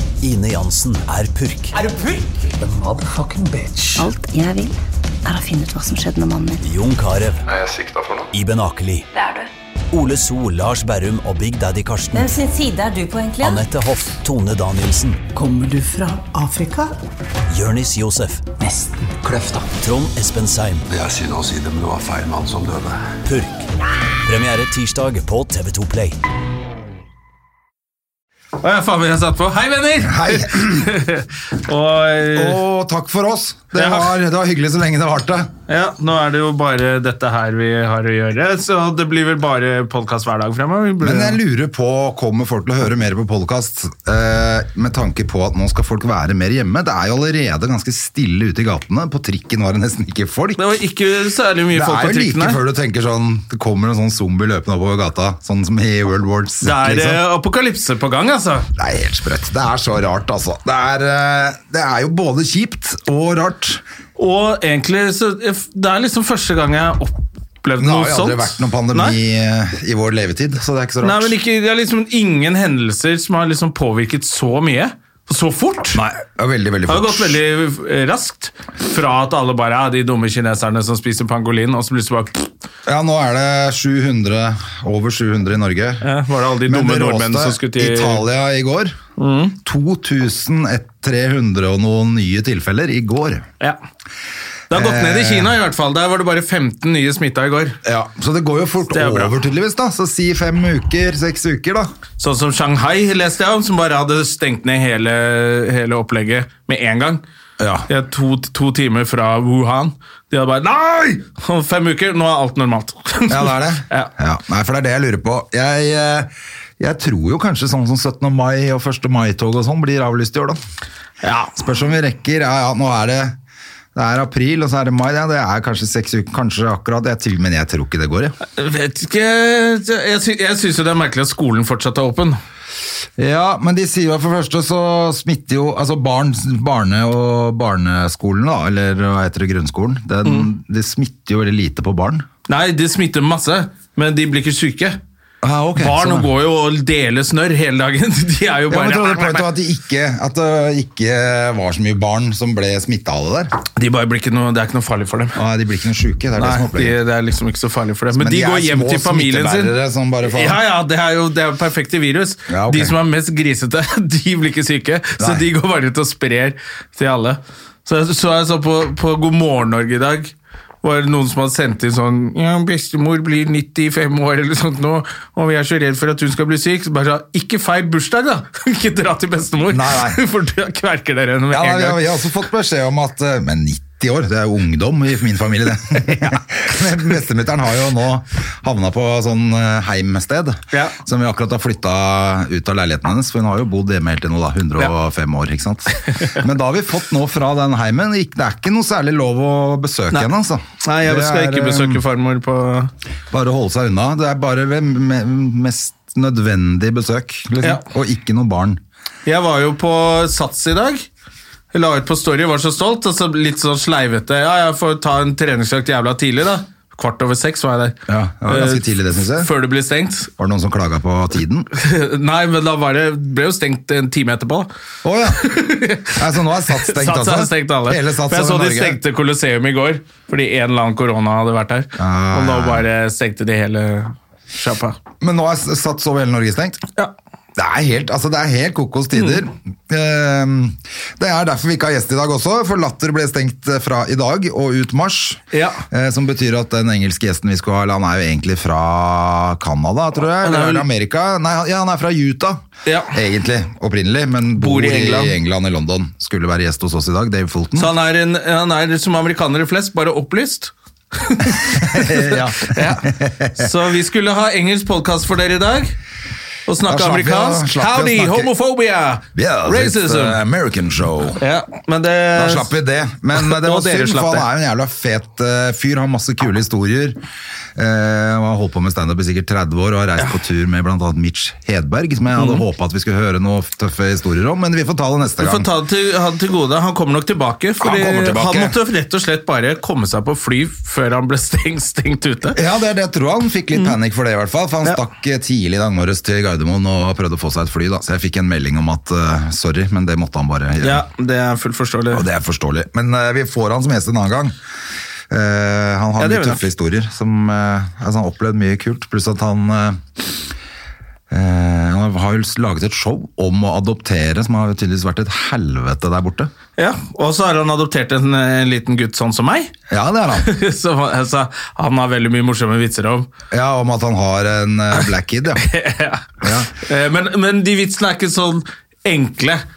Ine Jansen er purk. Er du purk? Alt jeg vil, er å finne ut hva som skjedde med mannen min. Jon Carew, Er jeg sikta for noe? Iben Akeli, Det er du. Ole So, Lars Berrum og Big Daddy Karsten. Hvem sin side er du på, egentlig? ja? Anette Hoff, Tone Danielsen, Kommer du fra Afrika? Jørnis Josef, Nesten. Kløfta. Trond Espen Seim, Det er side om side, men det var feil mann som døde. Purk. Premiere tirsdag på TV2 Play. Å, ja, faen, jeg satt på. Hei, venner! Hei, Og eh, og takk for oss. Det Ja. var, det var hyggelig så lenge det varte. eh, ja, nå er det jo bare dette her vi har å gjøre, så det blir vel bare podkast hver dag fremover. Vi blir- Men jeg lurer på, kommer folk til å høre mer på podkast eh, med tanke på at nå skal folk være mer hjemme? Det er jo allerede ganske stille ute i gatene. På trikken var det nesten ikke folk. Det var ikke særlig mye Det folk er på jo trikken like her. før du tenker sånn Det kommer en sånn zombie løpende oppover gata, sånn som i World War Z. Det er eh, liksom. apokalypse på gang, altså. det er helt sprøtt. Det er så rart, altså. Det er, eh, det er jo både kjipt og rart. Og egentlig så Det er liksom første gang jeg har opplevd Det noe sånt. har jo aldri vært noen Nei. pandemi eh, i vår levetid, så det er ikke så rart. Nei, men ikke, Det er liksom ingen hendelser som har liksom påvirket så mye. og Så fort. Nei, det er veldig, veldig Det har fort. gått veldig eh, raskt fra at alle bare er de dumme kineserne som spiser pangolin, og så plutselig bare Ja, nå er det 700, over 700 i Norge. Ja, var det alle de Men dumme det råeste, nordmennene som skulle til Mm. Italia i går. 2300 og noen nye tilfeller i går. Ja. Det har gått ned i Kina, i hvert fall. Der var det bare 15 nye smitta i går. Ja, Så det går jo fort Det er bra. over, tydeligvis. da. Så si fem uker, seks uker, da. Sånn som Shanghai, leste jeg om, som bare hadde stengt ned hele, hele opplegget med en gang. Ja. De er to, to timer fra Wuhan. De hadde bare Nei! Om fem uker, nå er alt normalt. Ja, det er det. Ja. Ja, Nei, for det er det jeg lurer på. Jeg, eh, jeg tror jo kanskje sånn som 17. mai og 1. mai-tog og sånn blir avlyst i år, da. Ja. Spørs om vi rekker. Ja, ja, nå er det det er april, og så er det mai. Ja, det er kanskje seks uker, kanskje akkurat. Jeg til, men jeg tror ikke det går, jeg. Vet ikke Jeg, sy jeg syns jo det er merkelig at skolen fortsatt er åpen. Ja, men de sier jo at for det første så smitter jo altså barn, barne- og barneskolen, da, eller hva heter det, grunnskolen, den, det smitter jo veldig lite på barn. Nei, de smitter masse, men de blir ikke syke. Ah, ok, Barn sånn, ja. går jo og deler snørr hele dagen. De er jo Ja, bare men trodde poenget var at, de ikke, at det ikke var så mye barn som ble smitta av det der. De bare blir ikke noe, Det er ikke noe farlig for dem. Ah, de blir ikke noe sjuke. Det er det som Nei, er de, opplegget. det er liksom ikke så farlig for dem. Men, Men de, de er går hjem små til familien sin. smittebærere som bare faen. ja, ja, det er jo det er jo perfekte virus. Ja, ok. De som er mest grisete, de blir ikke syke. Så Nei. de går bare ut og sprer til alle. Så jeg så, jeg så på, på God morgen Norge i dag. Var det noen som hadde sendt inn sånn ja, 'Bestemor blir 95 år', eller sånt nå, og vi er så redd for at hun skal bli syk. Så bare sa Ikke feil bursdag, da! ikke dra til bestemor, Nei, nei. for da kverker dere henne med Ja, nei, vi, en gang. har, vi har også fått beskjed om at eh, Men 90 år, det er jo ungdom i min familie, det. Men Bestemutteren har jo nå havna på sånn eh, heimsted, Ja. som vi akkurat har flytta ut av leiligheten hennes. For hun har jo bodd hjemme helt til nå, da. 105 år, ikke sant. Men da har vi fått nå fra den heimen ikke- Det er ikke noe særlig lov å besøke Nei. henne, altså. Nei, jeg Det skal er, ikke eh, besøke farmor på Bare holde seg unna. Det er bare ved me- mest nødvendig besøk, liksom. Ja. Og ikke noe barn. Jeg var jo på Sats i dag. Jeg la ut på Story, var så stolt. Og så litt sånn sleivete. Ja, jeg får ta en treningsøkt jævla tidlig, da. Kvart over seks var jeg der. Ja, det var ganske tidlig det, synes jeg. Eh, Før det ble stengt. Var det noen som klaga på tiden? Nei, men da var det, ble jo stengt en time etterpå. Å ja! Altså, nå er Sats stengt, Sats altså? hadde stengt alle. Hele Sats For jeg så over de Norge. stengte Colosseum i går, fordi en eller annen korona hadde vært der. Ah. Og nå bare stengte de hele sjappa. Men nå er Sats over hele Norge stengt? Ja. Det er helt, altså, det er helt kokos tider. Mm. Ehm, Det er derfor vi ikke har gjest i dag også, for Latter ble stengt eh, fra i dag og ut mars. Ja. Eh, Som betyr at den engelske gjesten vi skulle ha, han er jo egentlig fra Canada, tror jeg. Han er Eller vel- Amerika. Nei, han- ja, han er fra Utah, Ja. egentlig, opprinnelig. Men bor, i, England. i London. Skulle være gjest hos oss i dag, Dave Fulton. Så han er, en, han er som amerikanere flest, bare opplyst. ja. Ja. Så vi skulle ha engelsk podkast for dere i dag. Og snakke Da slapp vi å- amerikansk. slapp vi å Howdy, snakke- homofobia, Yeah, it's racism. the eh, American show. Ja, men det Da slapp vi det. Men det Eh, Og var dere synd, slapp for han det. er jo en jævla fet eh, fyr. Har masse kule historier. Eh, og har holdt på med standup i sikkert 30 år og har reist på tur med bl.a. Mitch Hedberg, som jeg hadde håpet at vi skulle høre noen tøffe historier om, men vi får ta det neste Mhm. Vi får gang. ta det til, han til gode. Han kommer nok tilbake. Fordi kommer han, tilbake. måtte rett og slett bare komme seg på fly før han ble stengt, stengt ute. Ja, det er det jeg tror han fikk Mhm. litt panikk for det i hvert fall, for han stakk eh, tidlig i dag morges til Gardermoen og prøvde å få seg et fly da, så jeg fikk en melding om at eh, sorry, men det måtte han bare gjøre. Ja, det er fullt forståelig. Og det er forståelig. Men eh, vi får han som gjest en annen gang. Eh, han har Ja, det mye gjør vi. tøffe historier. Som, eh, altså, han har opplevd mye kult, pluss at han eh, eh, han har jo laget et show om å adoptere, som har tydeligvis vært et helvete der borte. Ja, Og så har han adoptert en, eh, liten gutt sånn som meg. Ja, det er han. Så altså, han har veldig mye morsomme vitser om. Ja, Om at han har en eh, black kid, ja. Ja. ja. Eh, Men, men de vitsene er ikke sånn enkle.